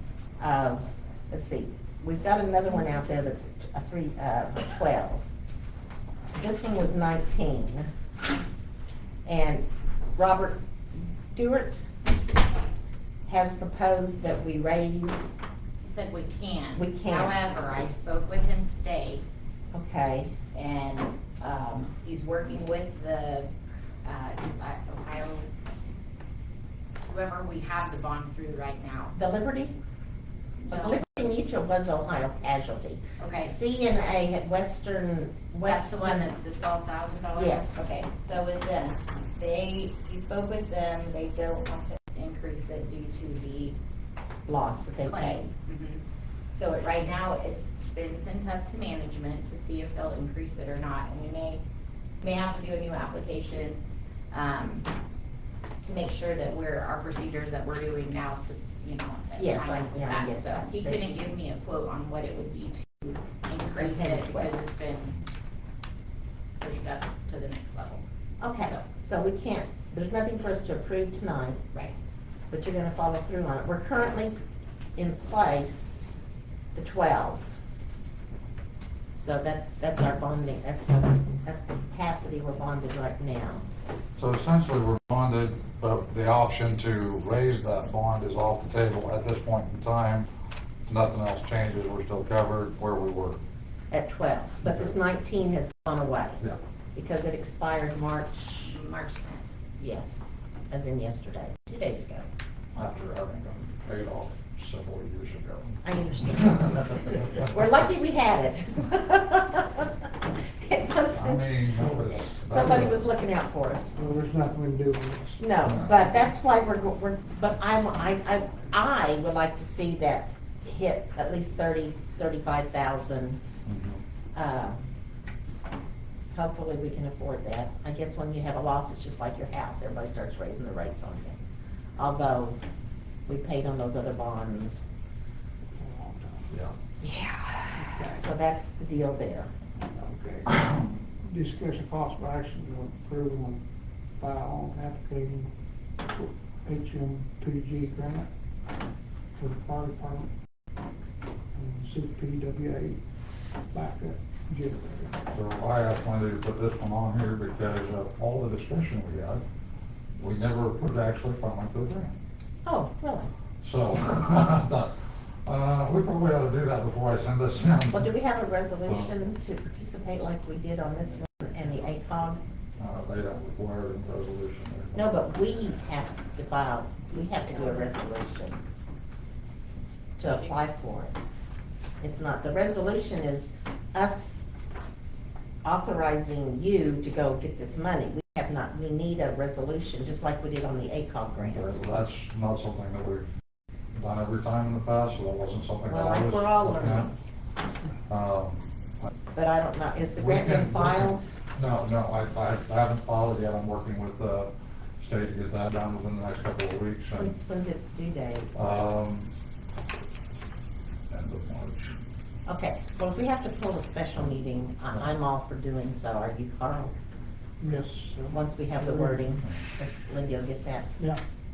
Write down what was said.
of, let's see, we've got another one out there that's a three, uh, twelve. This one was nineteen. And Robert Stewart has proposed that we raise, He said we can. We can. However, I spoke with him today okay, and, um, he's working with the, uh, Ohio, whoever we have the bond through right now. the Liberty? No, Liberty Mutual was Ohio casualty. okay, CNA had Western, that's West. the one that's the twelve thousand dollars? Yes. Okay, so with them, they, he spoke with them, they don't want to increase it due to the Loss that they paid. claim. Mhm. So it- right now, it's been sent up to management to see if they'll increase it or not, and we may, may have to do a new application um, to make sure that we're, our procedures that we're doing now, so, you know. that Yes, line up with I- yeah, I that. get So that. he couldn't give me a quote on what it would be to increase Okay. it, because it's been pushed up to the next level. Okay, so we can't, there's nothing for us to approve tonight, Right. but you're gonna follow through on it. We're currently in place, the twelve. So that's, that's our bonding, that's the, that's the capacity we're bonded right now. So essentially, we're bonded, but the option to raise that bond is off the table at this point in time. Nothing else changes, we're still covered where we were. At twelve, but this nineteen has gone away. Yeah. Because it expired March, March 10th. yes, as in yesterday, two days ago. After having them paid off several years ago. I understand. We're lucky we had it. It I wasn't, mean, that was. somebody was looking out for us. Well, there's nothing we can do on this. No, but that's why we're, we're, but I'm, I, I, I would like to see that hit at least thirty, thirty-five thousand. Mhm. Uh, Hopefully, we can afford that. I guess when you have a loss, it's just like your house, everybody starts raising the rates on it. Although, we paid on those other bonds. Yeah. Yeah. So that's the deal there. Okay. Discuss a possible action on approval and file application for HMPG grant for the fire department and CPWA backup generator. So I asked Wendy to put this one on here because of all the discussion we had, we never put actually filing for the grant. Oh, really? So, I thought, uh, we probably ought to do that before I send this in. Well, do we have a resolution to participate like we did on this one and the ACOG? Uh, they don't require a resolution. No, but we have to file, we have to do a resolution to apply for it. It's not, the resolution is us authorizing you to go get this money. We have not, we need a resolution, just like we did on the ACOG grant. But That's not something that we've done every time in the past, so that wasn't something that Well, I like was. we're all looking at. learning, Um, but I don't know, is the we grant can- been filed? No, no, I, I I haven't filed it yet. I'm working with, uh, state to get that done within the next couple of weeks and, When's, when's its due date? um, end of March. Okay, well, if we have to pull a special meeting, I- I'm all for doing so, are you, Carl? Yes, sir. Once we have the wording, Lindy will get that yeah,